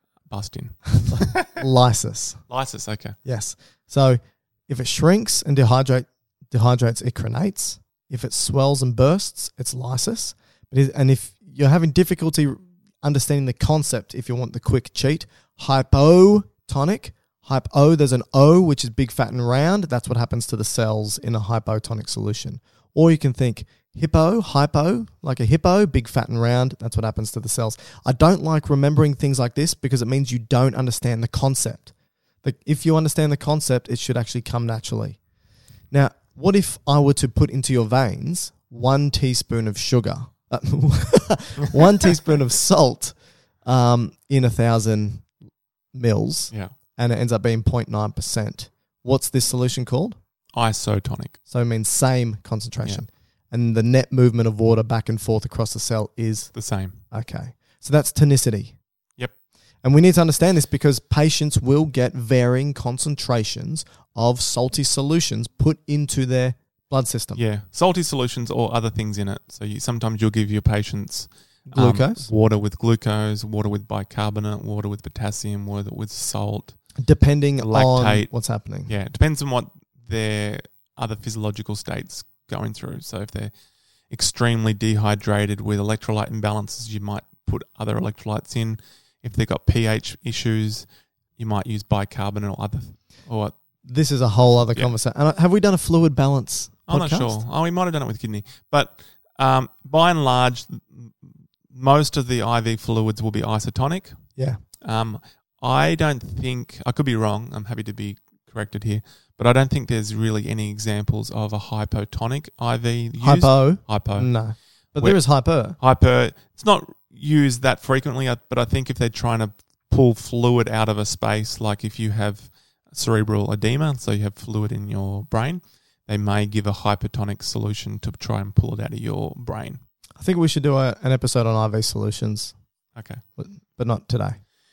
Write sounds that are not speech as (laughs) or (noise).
busting. lysis. (laughs) Lysis, okay. Yes. So if it shrinks and dehydrate, dehydrates, it crenates. If it swells and bursts, it's lysis. But is- And if you're having difficulty understanding the concept, if you want the quick cheat, hypotonic, hypo, there's an O, which is big, fat, and round. That's what happens to the cells in a hypotonic solution. Or you can think Hippo, hypo, like a hippo, big, fat, and round. That's what happens to the cells. I don't like remembering things like this because it means you don't understand the concept. Like if you understand the concept, it should actually come naturally. Now, what if I were to put into your veins one teaspoon of sugar, uh, (laughs) one teaspoon of salt um, in a thousand mils, Yeah. and it ends up being 0.9%? What's this solution called? Isotonic. So it means same concentration. And the net movement of water back and forth across the cell is The same. okay. So that's tonicity. Yep. And we need to understand this because patients will get varying concentrations of salty solutions put into their blood system. Yeah. Salty solutions or other things in it. So you, sometimes you'll give your patients um, Glucose, water with glucose, water with bicarbonate, water with potassium, water with salt. depending on lactate. what's happening. Yeah, it depends on what their other physiological states going through. So if they're extremely dehydrated with electrolyte imbalances, you might put other electrolytes in. If they've got pH issues, you might use bicarbonate or other. Or This is a whole other Yeah. conversation. And I- have we done a fluid balance I'm podcast? not sure. Oh, we might have done it with kidney, but um, by and large, m- most of the IV fluids will be isotonic. Yeah. Um, I don't think I could be wrong. I'm happy to be corrected here, but I don't think there's really any examples of a hypotonic IV used. Hypo? Hypo. No. But Where- there is hyper. Hyper. It's not used that frequently, I- but I think if they're trying to pull fluid out of a space, like if you have cerebral edema, so you have fluid in your brain, they may give a hypertonic solution to try and pull it out of your brain. I think we should do a, an episode on IV solutions, Okay. but, but not today.